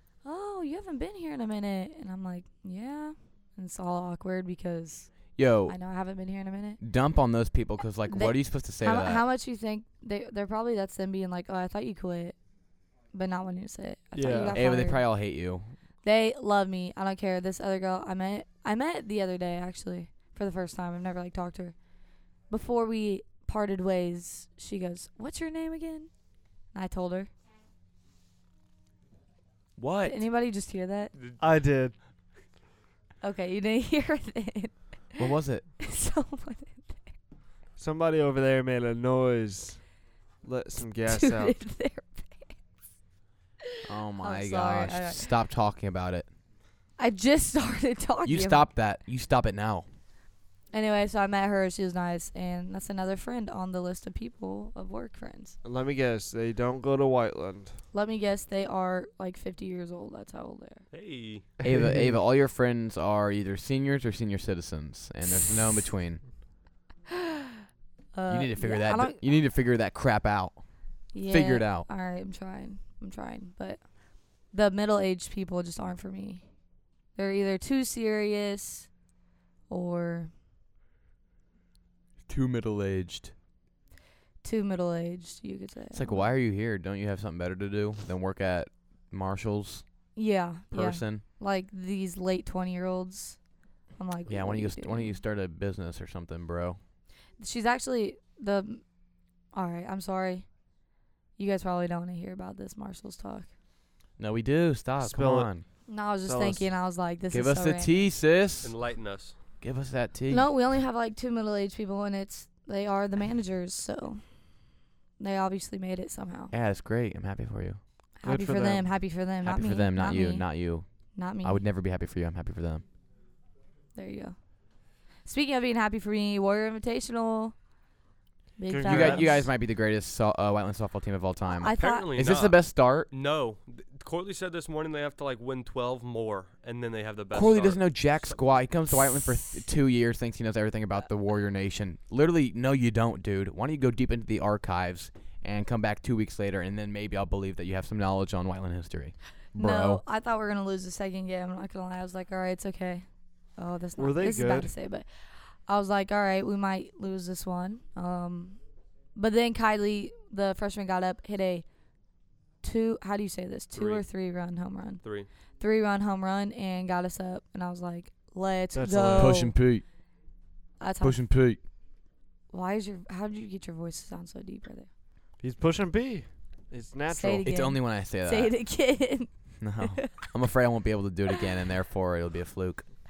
"Oh, you haven't been here in a minute," and I'm like, "Yeah." And it's all awkward because Yo, I know I haven't been here in a minute. dump on those people because like, They- what are you supposed to say How, to that? how much you think they? They're probably that's them being like, "Oh, I thought you quit," but not wanting to say it. I thought Yeah. you got yeah, but they fired." probably all hate you. They love me. I don't care. This other girl I met I met the other day actually for the first time. I've never like talked to her. Before we parted ways, she goes, "What's your name again?" And I told her. What? Did anybody just hear that? I did. Okay, you didn't hear it. What was it? Someone Somebody over there made a noise. Let some gas did out. there. Oh sorry, my gosh! I don't- Stop talking about it. I just started talking. You stop that. You stop it now. Anyway, so I met her. She was nice, and that's another friend on the list of people of work friends. Let me guess. They don't go to Whiteland. Let me guess, they are like 50 years old. That's how old they are. Hey. Ava, Ava, all your friends are either seniors or senior citizens, and there's no in between. Uh, you need to figure yeah, I that. don't- You need to figure that crap out. Figure it yeah, out. All right, I'm trying. I'm trying, but the middle-aged people just aren't for me. They're either too serious, or Too middle aged. too middle-aged. You could say. It's like, why are you here? Don't you have something better to do than work at Marshall's? Yeah. Yeah. Person. like these late 20 year olds. I'm like, Yeah. what Why are don't you? you st- Why don't you doing? start a business or something, bro? She's actually the. All right, I'm sorry. You guys probably don't want to hear about this Marshall's talk. No, we do. Stop. Spill it. Come on. No, I was just Tell us. thinking. I was like, this Give is us so the random. tea, sis. Enlighten us. Give us that tea. No, we only have like two middle aged people, and it's they are the managers, so they obviously made it somehow. Yeah, it's great. I'm happy for you. Good happy for for them. them. Happy for them. happy not for me, them, not, you, me, not you. not me. I would never be happy for you. I'm happy for them. there you go. Speaking of being happy for me, Warrior Invitational. Big You fat You guys, you guys ups. might be the greatest so- uh, Whiteland softball team of all time. I thought Apparently Is this the not. best start? No. Th- Corley said this morning they have to like win 12 more and then they have the best. Corley start. doesn't know jack squat. He comes to Whiteland for th- two years, thinks he knows everything about the Warrior Nation. Literally, no, you don't, dude. Why don't you go deep into the archives and come back two weeks later, and then maybe I'll believe that you have some knowledge on Whiteland history, bro. No, I thought we were gonna lose the second game. I'm not gonna lie. I was like, all right, it's okay. Oh, that's not. Were they this is bad good? to say, but I was like, all right, we might lose this one. Um, but then Kylie, the freshman, got up, hit a two. How do you say this? Two or three run home run, Three. three run home run, and got us up. And I was like, let's That's go. hilarious. Pushing Pete. That's how- Pushing Pete. Why is your? How did you get your voice to sound so deep right there? He's pushing B. It's natural. it It's Again. only when I say that. Say it again. No, I'm afraid I won't be able to do it again, and therefore it'll be a fluke.